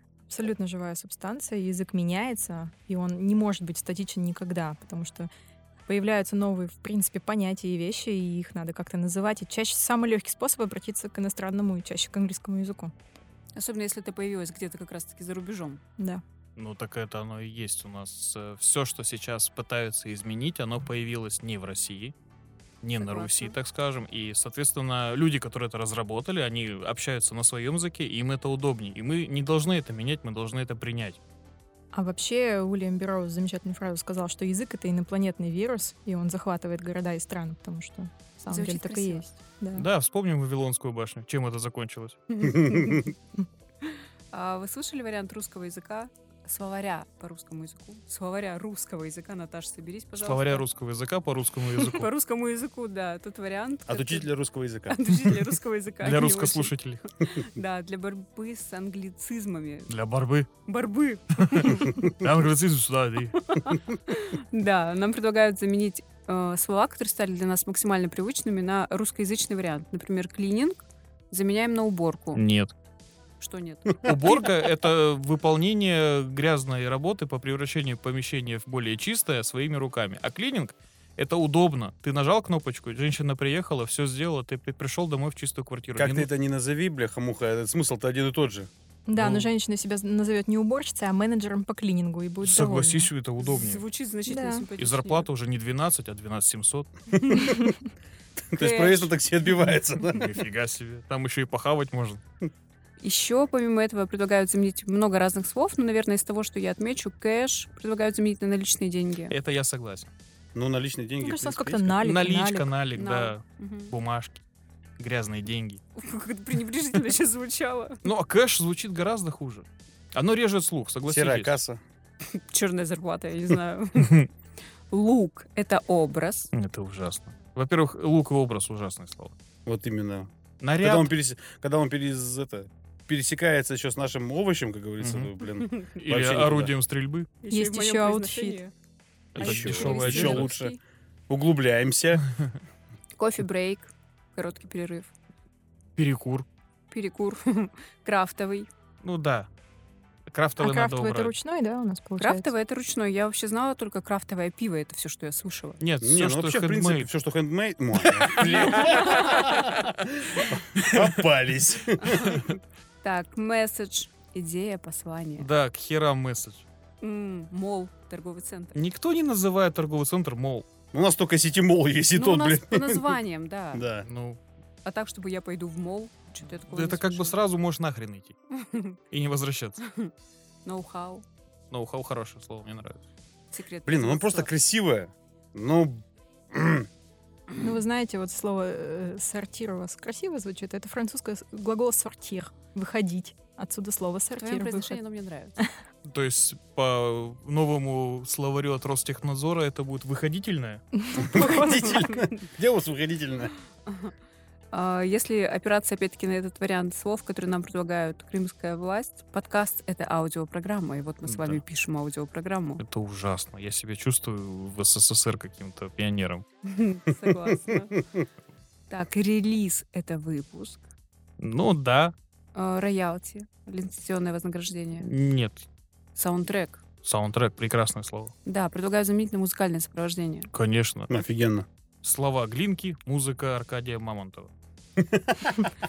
Абсолютно живая субстанция, язык меняется, и он не может быть статичен никогда, потому что появляются новые, в принципе, понятия и вещи, и их надо как-то называть. И чаще самый легкий способ обратиться к иностранному и чаще к английскому языку. Особенно если это появилось где-то как раз-таки за рубежом. Да. Ну так это оно и есть у нас. Все, что сейчас пытаются изменить, оно появилось не в России, не на Согласна. Руси, так скажем. И, соответственно, люди, которые это разработали, они общаются на своем языке, и им это удобнее. И мы не должны это менять, мы должны это принять. А вообще Уильям Берроуз замечательную фразу сказал, что язык — это инопланетный вирус, и он захватывает города и страны, потому что на самом Звучит деле так и красиво. есть. Да. Да, вспомним Вавилонскую башню. Чем это закончилось? А вы слышали вариант русского языка? Словаря по русскому языку. Словаря русского языка. Наташа, соберись, пожалуйста. Словаря русского языка по русскому По языку. русскому языку, да. Тут вариант. А От как- учителя русского языка. От учителя русского языка. Для не русскослушателей. очень. Да, для борьбы с англицизмами. Для борьбы. Борьбы. Англицизм сюда, иди. Да, нам предлагают заменить э, слова, которые стали для нас максимально привычными, на русскоязычный вариант. Например, клининг заменяем на уборку. Нет. Что нет? Уборка — это выполнение грязной работы по превращению помещения в более чистое своими руками. А клининг — это удобно. Ты нажал кнопочку, женщина приехала, все сделала, ты при- пришел домой в чистую квартиру. Как Не ты ну- это не назови, бляха-муха, этот смысл-то один и тот же. Да, Ну. но женщина себя назовет не уборщицей, а менеджером по клинингу и будет довольна. Согласись, это удобнее. Звучит значительно Да. И симпатичнее. зарплата уже не 12, а 12 700. То Э, есть правительство так все отбивается, да? Нифига себе. Там еще и похавать можно. Еще, помимо этого, предлагают заменить много разных слов, но, наверное, из того, что я отмечу, кэш предлагают заменить на наличные деньги. Это я согласен. Ну, наличные деньги. Ну, в просто у нас принципе, как-то есть. налик, Наличка, налик. налик, да. Мгм. Бумажки. Грязные деньги. Как это пренебрежительно сейчас звучало. Ну, а кэш звучит гораздо хуже. Оно режет слух, Серая согласитесь. касса. Черная зарплата, я не знаю. Лук — это образ. Это ужасно. Во-первых, лук и образ ужасное слово. Вот именно. Наряд. Когда он, перес- когда он перес- это, пересекается еще с нашим овощем, как говорится, Мгм. ну, блин. Или Вообще никуда. орудием стрельбы. Есть и в моем еще произношении. аутфит. А Это еще- дешевая еще одежда. лучше. Углубляемся. Кофе-брейк, короткий перерыв, Перекур. перекур, крафтовый. Ну да. Крафтовый а надо крафтовый это убрать. ручной, да, у нас получается? Крафтовое — это ручной. Я вообще знала только крафтовое пиво. Это все, что я слышала. Нет, Не, все, ну что вообще, в принципе, хендмейд. все, что хендмейд... Мо, блин. Попались. Так, месседж, идея, послание. Да, к херам месседж. М, Мол, торговый центр. Никто не называет торговый центр мол. У нас только сети мол есть, и Ну, у тот, нас блин. по названиям, да. Да. Ну, А так, чтобы я пойду в мол, что-то я такого это не как бы слышала. сразу можешь нахрен идти. И не возвращаться. Ноу-хау. Ноу-хау хорошее слово, мне нравится. Секрет. Блин, ну производства. просто красивое. Ну, м, Ну, вы знаете, вот слово э, «сортир» у вас красиво звучит. Это французское с- глагол «сортир» — «выходить». Отсюда слово Твоё «сортир» — произношение, «выход». но мне нравится. То есть по новому словарю от Ростехнадзора это будет выходительное? выходительно. Где у вас выходительное? А, Если опираться, опять-таки, на этот вариант слов, которые нам предлагают крымская власть, подкаст — это аудиопрограмма, и вот мы с вами Да. пишем аудиопрограмму. Это ужасно. Я себя чувствую в СССР каким-то пионером. Согласна. Так, релиз — это выпуск. Ну да, А, Роялти — лицензионное вознаграждение. нет. Саундтрек. Саундтрек прекрасное слово. Да, предлагаю заменить на музыкальное сопровождение. Конечно. Ну, Офигенно. Слова Глинки, музыка Аркадия Мамонтова.